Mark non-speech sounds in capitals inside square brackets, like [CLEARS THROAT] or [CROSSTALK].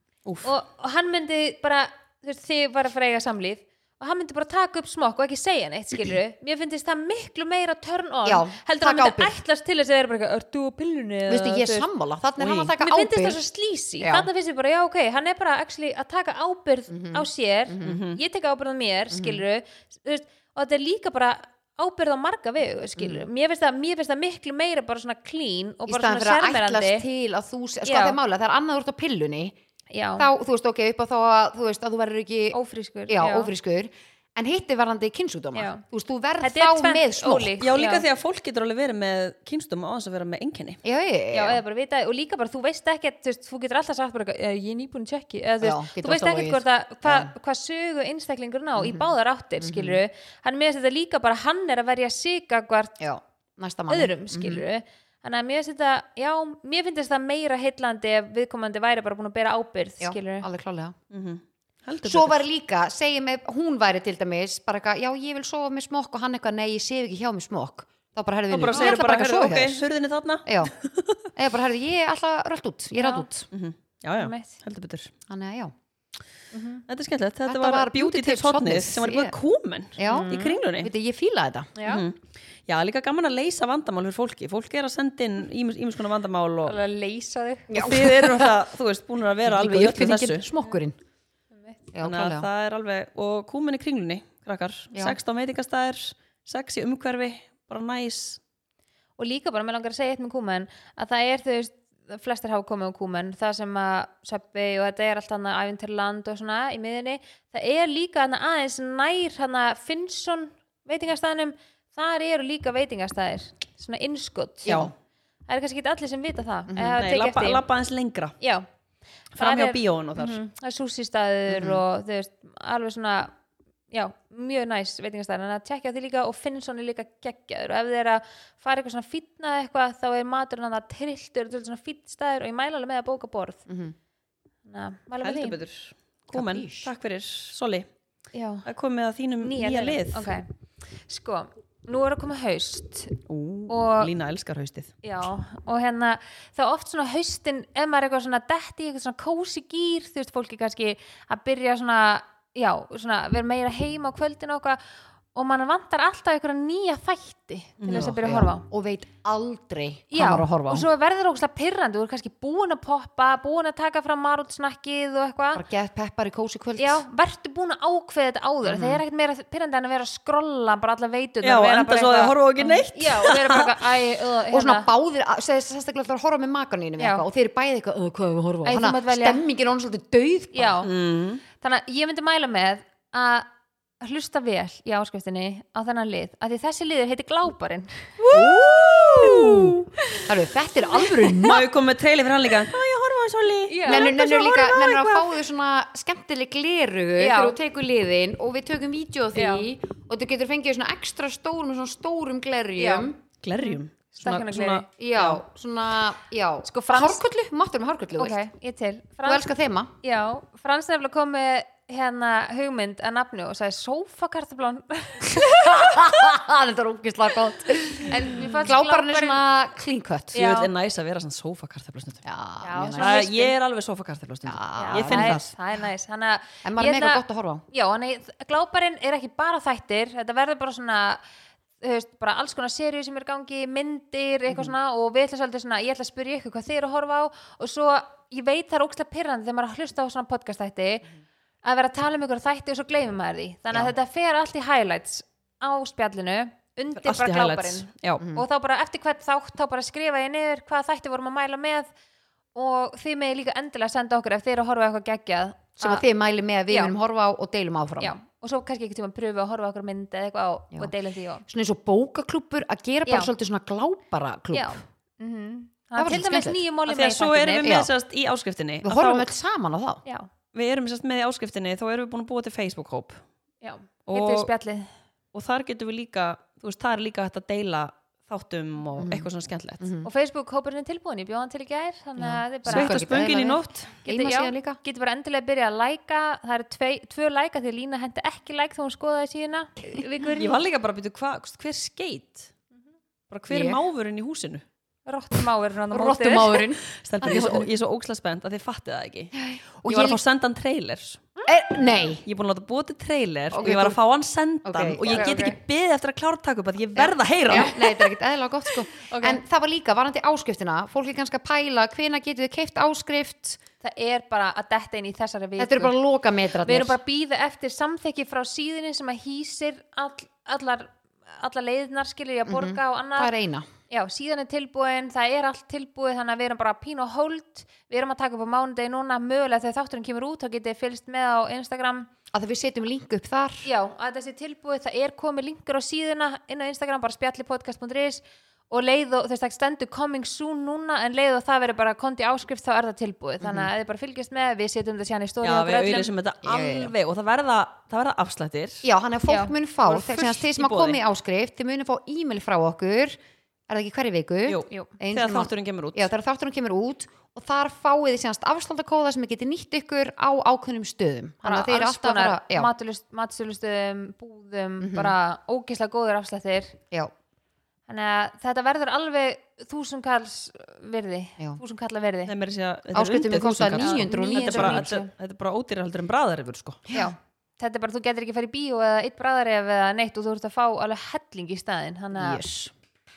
Úff. og, og hann myndi bara þú veist, þið var að fara að eiga samlíf og hann myndi bara taka upp smokk og ekki segja neitt [CLEARS THROAT] skilur mér finnst það miklu meira turn on Já, heldur að hann taka myndi ábyrgð. ætlast til þess að þeir bara eitthvað, ert þú á pillunni eða, Veistu, ég þú er veist. sammála, þannig er hann Új. að taka mér sko, finnst það ábyrg svo slísi Já. Mhm. þannig finnst ég bara, já ok, hann er bara actually, að taka ábyrgð á sér ég tek ábyrgð á mér, skilur veist, og þetta er líka bara ábyrgð á marga vegu, skilur mér, finnst það, mér finnst það miklu meira bara svona clean og Mhm. í bara staðan svona fyrir að sérmerandi ætlast til að þú, sko Já. það er mála, það er annað úr á pillunni já, þá, þú veist, ok, upp á þá að þú veist, að þú verður ekki, ófrískur já, ófrískur en hitti varandi kynnsúdóma Já. þú veist, þú verð Þetta er þá tvennt með smók ólíkt. Já, líka Já. því að fólk getur alveg verið með kynstum á þess að vera með enginni já, já, Já, eða bara vita, og líka bara, þú veist ekki þú, veist, þú getur alltaf sagt bara, eitthvað, "Eh, ég er nýbúin að tjekki eða, þú, Já, veist, þú getur veist alltaf ekki logið. Mhm. hvað, hvað, hvað sögu einstaklingur ná í báðar áttir, mm -hmm. skilur hann meðast þetta líka bara, hann er að verja sig gagvart já, næsta mann öðrum, skilur þannig að mér finnst þetta, já, mér finnst þetta meira heillandi ef viðkomandi væri bara búin að bera ábyrð, já, skilur alveg klálega Heldur Mhm. svo betur. var líka, segjum ef hún væri til dæmis bara eitthvað, já, ég vil sofa með smók og hann eitthvað, nei, ég sef ekki hjá með smók þá bara herðu Þá vinur, bara ég segir ætla bara bara, ekki að bara sofa ok, hjá þér hurðinni þarna já, eða bara herðu, ég er alltaf rölt út ég er Já. rölt út, Mhm. Já, já, Einmitt. heldur betur þannig að já Þetta er skemmtilegt, þetta, Þetta var, var beauty Beauty tips Tips hotnið hornið, sem var búin yeah. að kúmen Já. í kringlunni Veitu, ég fíla þetta já, mm Mhm. Já, líka gaman að leysa vandamál fyrir fólki Fólk er að senda inn ímis, ímis konar vandamál og, alveg að leysa þig og þið eru alltaf, þú veist, búin að vera alveg í öllu þessu smokkurinn já, Þannig að klálega það er alveg, og kúmen í kringlunni, krakkar 16 veitingastæðir, 6 í umhverfi bara næs og líka bara, mér langar að segja eitt með kúmen að það er, þú veist, flestir hafa komið á kúmen það sem að söppi og þetta er allt hann að æfintirland og svona í miðinni það er líka hann aðeins nær hann að Finnsson veitingastæðinum þar eru líka veitingastæðir svona innskott Já. Mhm. það er kannski ekki allir sem vita það mm Nei, labba, -hmm. labba aðeins lengra já Þar framhjá er- bíóinu þar Mhm. Mhm, það er súsistæður og þú veist, alveg svona já, mjög næs veitingastæður en að tjekkja á því líka og Finnsson er líka geggjaður og ef þið er að fara eitthvað svona fýtna eitthvað þá er maturinn að það trilltur og svona fýtstæður og ég mæla alveg með að bóka borð Mhm. Ná, mæla með heldur því betur, kúmen, Kapís. takk fyrir Soli, já, það er komið að þínum nýja, lið ok, sko nú er að koma haust Ú, Og- Lína elskar haustið Já, og hérna það er oft svona haustin ef maður er eitthvað svona detti í eitthvað svona kósi gýr þú veist, fólki kannski að byrja svona já, svona vera meira heima á kvöldin og eitthvað og mann vantar alltaf eitthvað nýja þætti til þess að byrja að horfa á og veit aldrei Já, hvað var að horfa á og svo verður ógustlega pirrandi þú er kannski búin að poppa, búin að taka fram marútsnakkið og eitthvað bara get peppar í kósi kvöld Já, verður búin að ákveða þetta áður það er ekkert meira pirrandi en að vera að skrolla bara alla veitur Já, enda svo að horfa á ekki neitt Já, og vera bara eitthvað, æ, uh, [LAUGHS] og svona hérna. báðir, að- seg- sérstaklega ætlar að horfa með makanínum Já. og þeir eru bæði eitthvað, "Ö, hvað er við að horfa á Æ, þú Þannig mátt að velja. stemmingin er hann svolítið döð bara. Já, mm. Þannig að ég myndi mæla með að hlusta vel í áskriftinni á þennan lið, af því þessi liður heiti Gláparinn Það eru, þetta er alvöru [LAUGHS] Má ég koma með treyli fyrir hann líka Má ég horfa á Soli Já. Nennur, nennur líka, nennur að fá þau svona skemmtileg gleru Já. þegar þú tekur liðin og við tökum vídeo af því Já. og þú getur fengið svona ekstra stórum með svona stórum glerjum Já. Glerjum Stækkunargleri. já, svona, já Sko, Frans- Hárkollu, máttur með hárkollu þú Ok, veist. ég til Þú Frans, elskar þema [LAUGHS] já, Frans nefnilega kom með hérna hugmynd að nafnu og sagði sófakartablón Ah, Þetta er ógislega gott [LAUGHS] en mér fannst Gláparinn er svona clean cut Já. Ég vil er næs að vera svona sófakarteflustundum Já, mjög næs. svona- Eh, Ég er alveg sófakarteflustundum Já. Ég finn er- það Það er næs Þannig að hérna- En maður ég er mega ætla- gott að horfa á Já, þannig að gláparinn er ekki bara þættir þetta verður bara svona þú veist, bara alls konar serið sem er í gangi myndir, Mhm. eitthvað svona og við ætlum svolítið svona, ég ætla að spyrja ykkur hvað þið eru að horfa á og svo, ég veit það er ógstlega pirrandi þegar maður er að hlusta á svona podcastætti Mhm. að vera að tala um ykkur þætti og svo gleymir maður því þannig að þetta fer allt í highlights á spjallinu undir Allt bara í highlights Mhm. gláparinn Já, Mhm. og þá bara eftir hvert þátt þá bara skrifa ég niður hvað þætti vorum að mæla með og þið með líka endilega senda okkur ef þið eru að horfa á eitthvað geggjað sem að- að þið mæli með að við Ah. Já. munum horfa á og deilum áfram Já, og svo kannski ekki tíma að pröfu að horfa okkur mynd eða eitthvað á Já. og deila því á svona eins og bókaklúpur að gera bara Já. svolítið svona glábara Já, klúpp mm -hmm. var til svolítið dæmis skemmtilegt. nýju Af móli því að svo erum við já. með sérst í áskriftinni við að horfum þá- öll saman á þá Já, við erum sérst með í áskriftinni þá erum við búin að búa til Facebook-hóp já, Og- hittu spjallið og þar getum við líka, þú veist, þar er líka hægt að deila þáttum og eitthvað svona skemmtilegt Mhm. og Facebook-hópurinn er tilbúin, ég bjóðan til í gær þannig Já. að þið bara Sveitt og Sveittar- spöngin í nótt Geti- Heimasíða já, líka. geti bara endilega byrjað að læka það eru tvei, tvö læka því Lína hendi ekki læk þá hún skoðaði síðuna Ég var líka bara að byrja, hva, hver skeit? Bara hver Ég. er máfurinn í húsinu? Rottumáur rottumáurinn Stelpur, ég, er svo- ég er svo óksla spennt að þið fattið það ekki Og Ég var að ég- fá sendan trailers er, nei Ég er búin að láta búa til trailer Ok, og ég var þú- að fá hann sendan Ok, og ég ok, get ok. ekki beðið eftir að klára að taka upp að ég verð að heyra Já, hann nei, þetta er ekkert eðla gott sko En það var líka, varandi áskriftina Fólk er kannski að pæla, hvena getur þið keift áskrift það er bara að detta inn í þessari viku Þetta eru bara lokametrarnir sko- við erum bara að býða eftir samþekki frá síðinni sem að hýsir all, allar, allar leiðnar skilur ég að borga og Það annað er eina já, síðan er tilbúin, það er allt tilbúið þannig að við erum bara pín og hold við erum að taka upp á mánudegi núna, mögulega þegar þátturinn kemur út þá getið þið fylgst með á Instagram Að við setjum link upp þar Já, að þessi tilbúið, það er komið linkur á síðuna inn á Instagram, bara spjallipodcast.is og leið og þess að stendur coming soon núna en leið og það verður bara kondi áskrift þá er það tilbúið, þannig Mhm. að ef þið bara fylgjast með við setjum þetta síðan í stóri Já, við auðvitað þetta Já, já, já. alveg og það verða, það verða afslættir Já, hann er fólk Já, mun fá það var Þegar fullt þeir í sem að boði. koma í áskrift Þeir munu fá e-mail frá okkur Er það ekki hverju viku? Jú, Jú. Einu þegar sinni á- þátturinn kemur út Já, þegar þátturinn kemur út og þar fáið þið síðanst afslandakóða sem þið getið nýtt ykkur á ákveðnum stöðum bara Þannig að þeir eru alls alltaf bara já, Mhm. konar matsölustöðum, búðum bara ógislega góður afslættir já, þannig að þetta verður alveg þúsunkalls virði, Já. þúsunkalla virði Nei, meira að segja, þetta er Áskriftin undir mun kosta þúsund kall. 900 Þetta er bara- 990. þetta- Þetta er bara ódýrhaldur en bræðar yfir sko Já. Þetta er bara, þú getur ekki að fara í bíó eða eitt bræðaref eða neitt og þú ert að fá alveg helling í staðin, þannig að yes